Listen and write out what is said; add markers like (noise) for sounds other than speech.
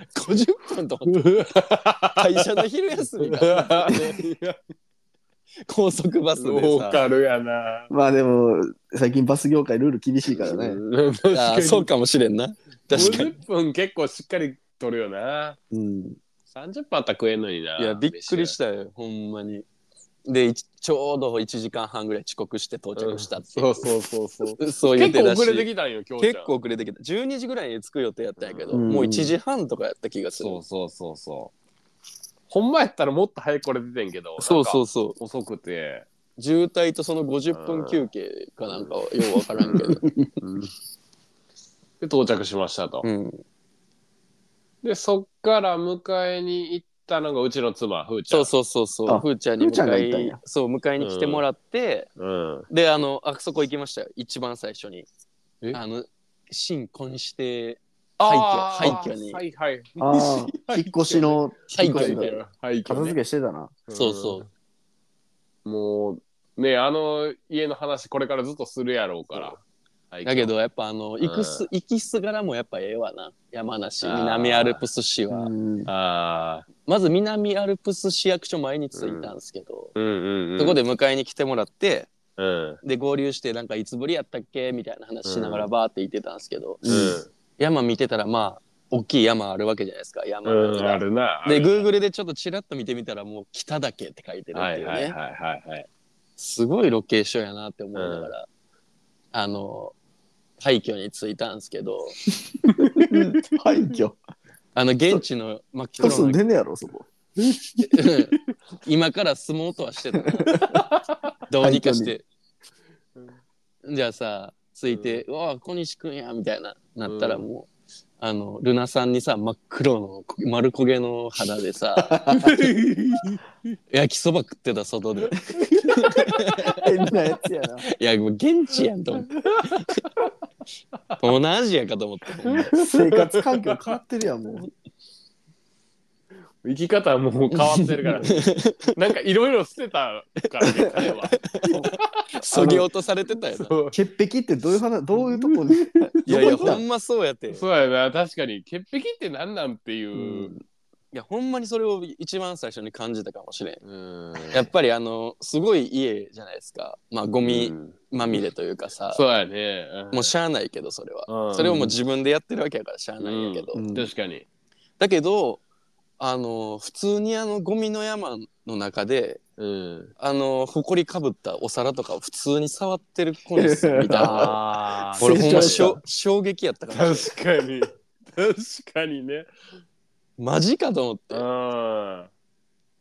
50分と思って会社の昼休 (laughs) みが高速バスで (laughs) ロさーカルやなまあでも最近バス業界ルール厳しいからねうん確あかーにそうかもしれんな確かに50分結構しっかり取るよなうん30分あったら食えんのにないやびっくりしたよほんまにでいちちょうど1時間半ぐらい遅刻して到着したっていううんそうそうそうそうそういう結出構だし遅れてきたんよ今日結構遅れてきた12時ぐらいに着く予定やったんやけど、うんもう1時半とかやった気がするそうそうそうそうほんまやったらもっと早くこれ出てんけどそうそううそう遅くて渋滞とその50分休憩かなんかはようわからんけど、で到着しましたとうん、でそっから迎えに行ったのがうちの妻ふーちゃそんうそうそうそあうふーちゃんにふーちゃんが迎行ったんえやそう迎えに来てもらって、うんであのあそこ行きましたよ一番最初にえあの新婚してあー廃墟廃墟にはいはい (laughs) ああ、引っ越しの廃引っ越し墟のみたいな廃墟片ね付けしてたな。そうそもうねあの家の話これからずっとするやろうからはいだけどやっぱあの行くす、う行きすがらもやっぱええわな山梨あー南アルプス市は、うんああまず南アルプス市役所前に着いたんですけど、うんうん、うん、そこで迎えに来てもらってうんで合流してなんかいつぶりやったっけみたいな話しながらうバーって行ってたんですけど、うん山見てたらまあ大きい山あるわけじゃないですか山うん、が、あるなあでるグーグルでちょっとちらっと見てみたらもう北岳って書いてるっはていいうね、はいはいはいはいすごいロケーションやなって思いながら、あの廃墟に着いたんですけど廃墟。あの現地の真っ人黒住んのでんねやろそこ今から住もうとはしてたなどうにかしてじゃあさついて「うわあ小西君や」みたいななったらうんもう、あのルナさんにさ真っ黒の丸焦げの肌でさ焼きそば食ってた外で変なやつやないやもう現地やんと思って東南アジアかと思ってほんま生活環境変わってるやんもう生き方はもう変わってるから、 (laughs) ね、なんかいろいろ捨てたからね彼 (laughs) はそぎ落とされてたよなそう潔癖ってどういう話どういうとこにいやいやどこ行ほったんまそうやっていそうやな確かに潔癖って何なんっていう、やほんまにそれを一番最初に感じたかもしれんうん、やっぱりあのすごい家じゃないですかまあゴミうんまみれというかさ、そうやね、んもうしゃあないけどそれは、うんそれをもう自分でやってるわけやからしゃあないんやけど、うん確かに、だけどあの普通にあのゴミの山の中でうん、あのほこりかぶったお皿とかを普通に触ってる子にさみたい (laughs) なあ俺ほん成長まししたょ衝撃やったから確かに確かにねマジかと思ってうん